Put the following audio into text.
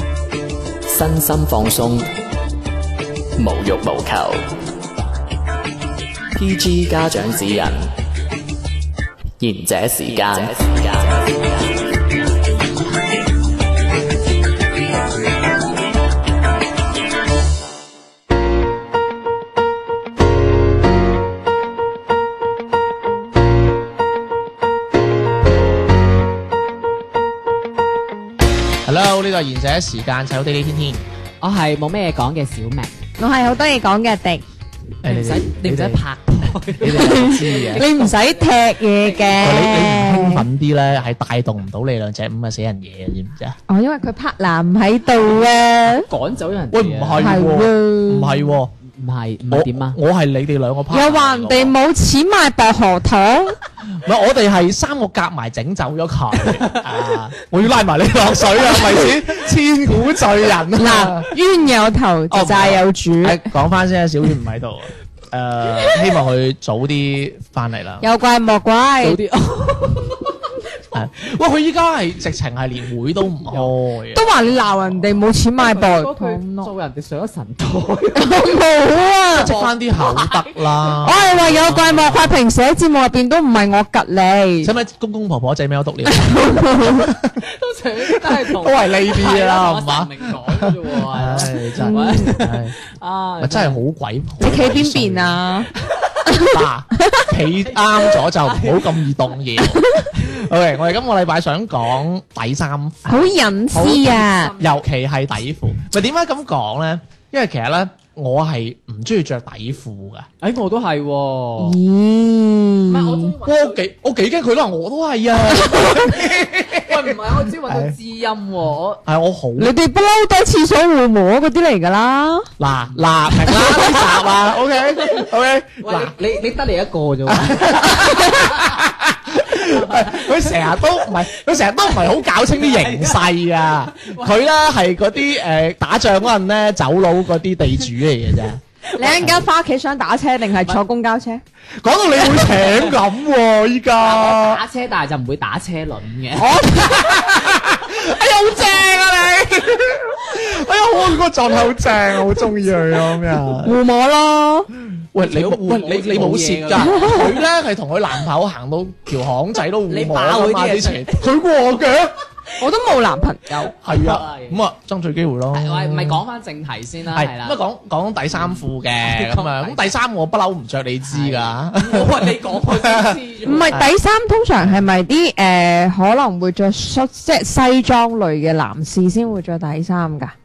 身心放鬆，無欲無求。PG 家長指引，賢者時間。 Hello，呢度系贤者時間，齊好地地天天。我係冇咩嘢講嘅小明，我係好多嘢講嘅迪，你唔使你唔使拍拖，你哋都 知嘅。你唔使踢嘢哦你你唔興嘅。奮啲咧，係帶動唔到你兩隻咁嘅死人嘢嘅，知唔知啊？哦，因為佢 partner 唔喺度啊。趕走人哋喂，啊。唔係係喎，喎唔係喎，唔係唔我係點啊？我係你哋兩個 part。又話人哋冇錢買薄荷 糖，唔係，我哋係三個夾埋整走咗 佢啊！我要拉埋你落水啊，係咪 先？千古罪人啊！冤有頭就債有主。誒講翻先啊，小月唔喺度啊。誒、希望佢早啲翻嚟啦。有怪莫怪早，啲係喂，佢依家係直情係連會都唔開啊！都話你鬧人哋冇錢買薄荷 幫糖佢咯。做人哋上咗神台。我冇啊，積翻啲口德啦我。係話有怪莫怪，平時喺節目入邊都唔係我吉你使。唔使公公婆婆仔咩都篤尿？通常呢啲都係 同都係呢啲啦，係啊嘛？明講嘅啫唉，喎。真係唉啊咪真係好鬼好。你企邊邊？啊？嗱，企啱咗就唔好咁易動 搖。OK，我哋今個禮拜想講底衫褲。好隱私啊！尤其係底褲。咪點解咁講咧？因為其實咧，我係唔中意着底褲嘅。誒我都係喎。咦？我幾我幾驚佢啦，我都係啊，喂，唔係，我只揾到知音喎。我 係我好你哋不嬲都係廁所互摸嗰啲嚟㗎啦。嗱嗱明啦呢集啊，OK OK 喂嗱，，你你得你一個啫喎。佢成日都唔係，佢成日都唔係好搞清啲形勢 啊。佢咧係嗰啲誒打仗嗰陣咧走佬嗰啲地主嚟嘅啫。你一陣間翻屋企想打車定係坐公交車？講到你會請咁喎，依家。打車，但係就唔會打車輪嘅。 哎呀，好正啊你！ 哎呀，我個陣好正，好中意佢啊咁樣。 互摸咯，喂，你冇喂冇你你冇蝕㗎，佢咧係同佢男朋友行到條巷仔都互摸㗎嘛之前，佢過嘅。我都冇男朋友。係啊，咁啊爭取機會咯。喂，唔係講翻正題先啦，係係啦咁啊。講講底衫褲嘅咁啊，咁第三我不嬲唔着，你知㗎。我話你講我先知啫唔喎。係底衫，通常係咪啲誒可能會着恤即係西裝類嘅男士先會着底衫㗎？